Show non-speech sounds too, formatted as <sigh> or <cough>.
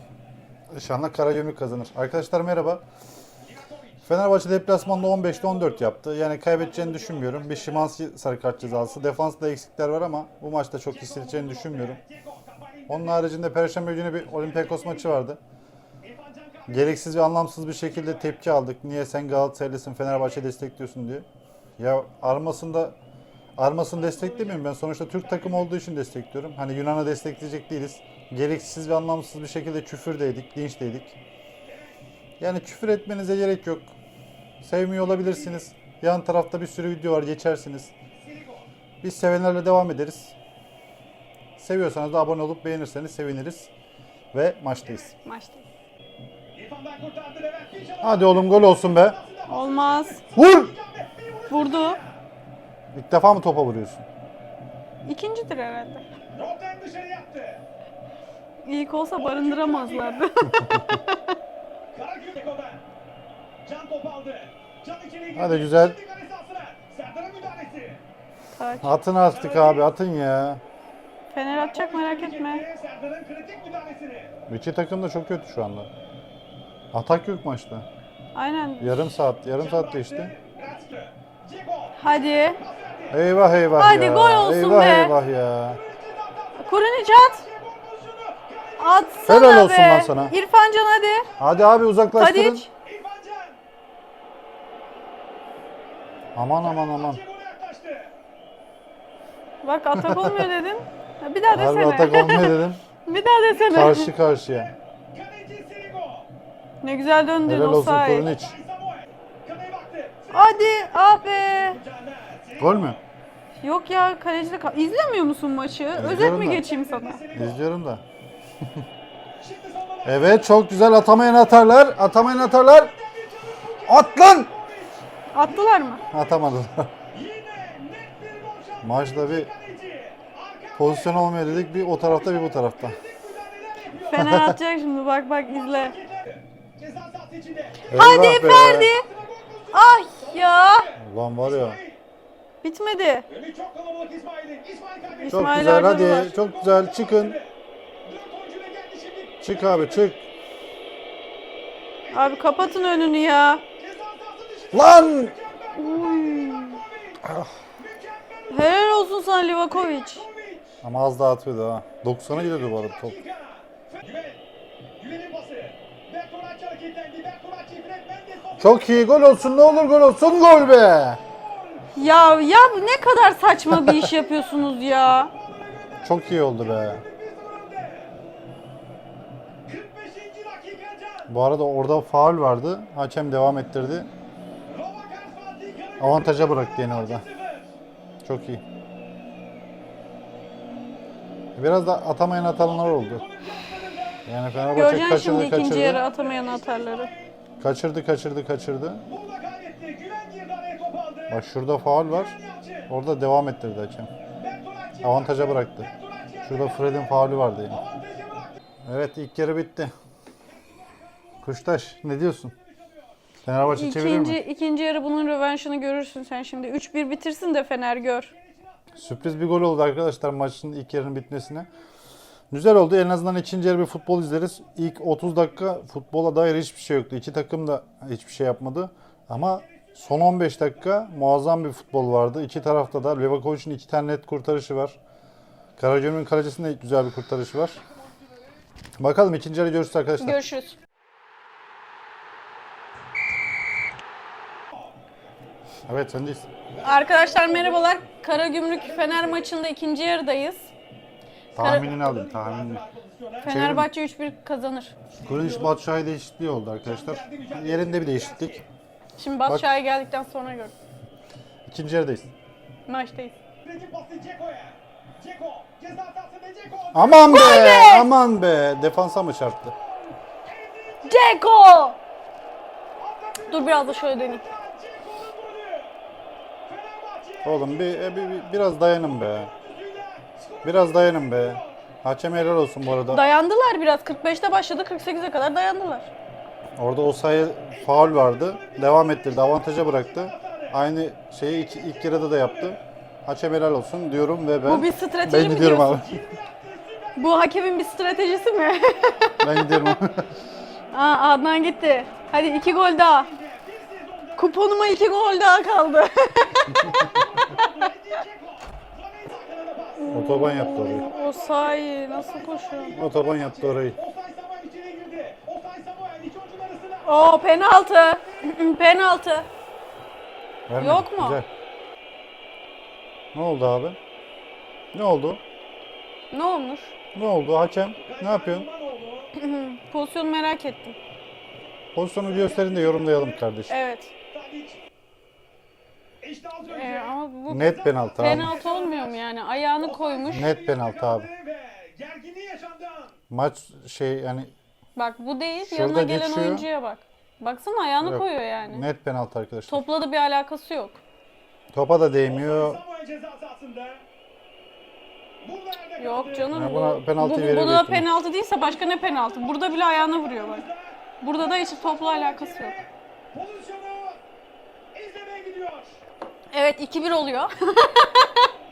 İnşallah Karagümrük kazanır. Arkadaşlar merhaba. Fenerbahçe deplasmanda 15'te 14 yaptı. Yani kaybedeceğini düşünmüyorum. Bir Şimanski sarı kart cezası. Defansta eksikler var ama bu maçta çok hissedeceğini düşünmüyorum. Onun haricinde Perşembe günü bir Olympiakos maçı vardı. Gereksiz ve anlamsız bir şekilde tepki aldık. Niye sen Galatasaraylısın Fenerbahçe destekliyorsun diye. Ya armasında armasını desteklemiyorum ben. Sonuçta Türk takım olduğu için destekliyorum. Hani Yunan'ı destekleyecek değiliz. Gereksiz ve anlamsız bir şekilde küfür de yedik, linç de yedik. Yani küfür etmenize gerek yok. Sevmiyor olabilirsiniz. Yan tarafta bir sürü video var geçersiniz. Biz sevenlerle devam ederiz. Seviyorsanız da abone olup beğenirseniz seviniriz. Ve maçtayız. Maçtayız. Hadi oğlum gol olsun be. Olmaz. Vur! Vurdu. İlk defa mı topa vuruyorsun? İkincidir herhalde. Roten dışarı yaptı. İlk olsa barındıramazlardı. <laughs> Can aldı. Can girdi. Hadi güzel. Şimdi kale sahasına. Serdar'ın müdahalesi. Taç. Atın artık abi atın ya. Fener atacak merak etme. Serdar'ın kritik müdahalesini. İki takım da çok kötü şu anda. Atak yok maçta. Aynen. Yarım saat, yarım saat geçti. Ratske. Hadi. Eyvah eyvah Hadi ya. gol olsun eyvah be. eyvah ya. Kurunic at. Atsana Helal olsun be. lan sana. İrfan Can hadi. Hadi abi uzaklaştırın. Can. Aman aman aman. Bak atak olmuyor dedin. Ha, Bir daha Harbi desene. atak olmuyor dedim. <laughs> Bir daha desene. Karşı karşıya. Ne güzel döndün Helal olsun. Kurunic. Hadi ah be. Gol mü? Yok ya kaleciyle kal- İzlemiyor musun maçı? Özet İzliyorum mi da. geçeyim sana? İzliyorum da. <laughs> Evet çok güzel atamayan atarlar. Atamayan atarlar. At lan! Attılar mı? Atamadılar. Maçta bir pozisyon olmuyor dedik. Bir o tarafta bir bu tarafta. Fener atacak şimdi bak bak izle. Hadi. Ferdi. Ah ya. Ulan var ya. Bitmedi. Çok kalabalık İsmail'in. İsmail kaybetti. Çok İsmail güzel hadi. Çok güzel çıkın. Çık abi çık. Abi kapatın önünü ya. Lan! Uy. Helal olsun sana Livakovic. Ama az daha atıyordu ha. 90'a gidiyordu bu arada top. Çok iyi gol olsun ne olur gol olsun gol be. Ya ya bu ne kadar saçma bir iş yapıyorsunuz ya. Çok iyi oldu be. 45. dakika Can. Bu arada orada faul vardı. Hakem devam ettirdi. Avantaja bıraktı yine orada. 0. Çok iyi. Biraz da atamayan atanlar oldu. Yani Fenerbahçe Göreceksin şimdi kaçırdı ikinci yarı kaçırdı. atamayan atarları. Kaçırdı kaçırdı kaçırdı. Burada kaybetti. Güven girdi araya top aldı. Bak şurada faul var. Orada devam ettirdi hakem. Avantaja bıraktı. Şurada Fred'in faulü vardı bıraktı. Evet ilk yarı bitti. Kuştaş ne diyorsun? Fenerbahçe çevirir İkinci, mi? ikinci yarı bunun rövanşını görürsün sen şimdi. 3-1 bitirsin de Fener gör. Sürpriz bir gol oldu arkadaşlar maçın ilk yarının bitmesine. Güzel oldu. En azından ikinci yarı bir futbol izleriz. İlk 30 dakika futbola dair hiçbir şey yoktu. İki takım da hiçbir şey yapmadı. Ama son 15 dakika muazzam bir futbol vardı. İki tarafta da Levakovic'in iki tane net kurtarışı var. Karagümrük'ün kalecisinde güzel bir kurtarışı var. Bakalım ikinci yarı görüşürüz arkadaşlar. Görüşürüz. evet sendeyiz. Arkadaşlar merhabalar. Karagümrük Fener maçında ikinci yarıdayız. Tahminini alayım tahminini. Fenerbahçe 3-1 kazanır. Kuruluş Batshuayi değişikliği oldu arkadaşlar. Yerinde bir değişiklik. Şimdi Batşah'a geldikten sonra gör. İkinci yarıdayız. Maçtayız. Fred'in pası Ceko'ya. Ceko. Ceza sahasında Ceko. Aman be, aman be. Defansa mı çarptı? Ceko! Dur biraz da şöyle döneyim. Ceko'nun golü. Fenerbahçe. Oğlum bir, e, bir- bir- biraz dayanın be. Biraz dayanın be. Hakem helal olsun bu arada. Dayandılar biraz. 45'te başladı 48'e kadar dayandılar. Orada o sayı faul vardı. Devam ettirdi. Avantaja bıraktı. Aynı şeyi ilk, ilk yarıda da yaptı. Hakem helal olsun diyorum ve ben Bu bir strateji ben mi gidiyorum abi. diyorsun? Bu hakemin bir stratejisi mi? <laughs> ben gidiyorum. Aa, Adnan gitti. Hadi iki gol daha. Kuponuma iki gol daha kaldı. <laughs> Otoban yaptı orayı. o sahi nasıl koşuyor? Otoban yaptı orayı. Oo penaltı. <clears throat> penaltı. Vermedi. Yok mu? Güzel. Ne oldu abi? Ne oldu? Ne olmuş? Ne oldu hakem? Ne yapıyorsun? <clears throat> Pozisyonu merak ettim. Pozisyonu gösterin de yorumlayalım kardeşim. Evet. Ee, ama bu Net penaltı abi. penaltı olmuyor mu yani? Ayağını koymuş. Net penaltı abi. Maç şey yani Bak bu değil. Şurada yanına gelen geçiyor. oyuncuya bak. Baksana ayağını Yok, koyuyor yani. net penaltı arkadaşlar. Topla da bir alakası yok. Topa da değmiyor. Yok canım. Ya bu, buna penaltı bu, bu verebilir da penaltı değilse başka ne penaltı? Burada bile ayağına vuruyor bak. Burada da hiç topla alakası yok. Pozisyonu izlemeye gidiyor. Evet 2-1 oluyor.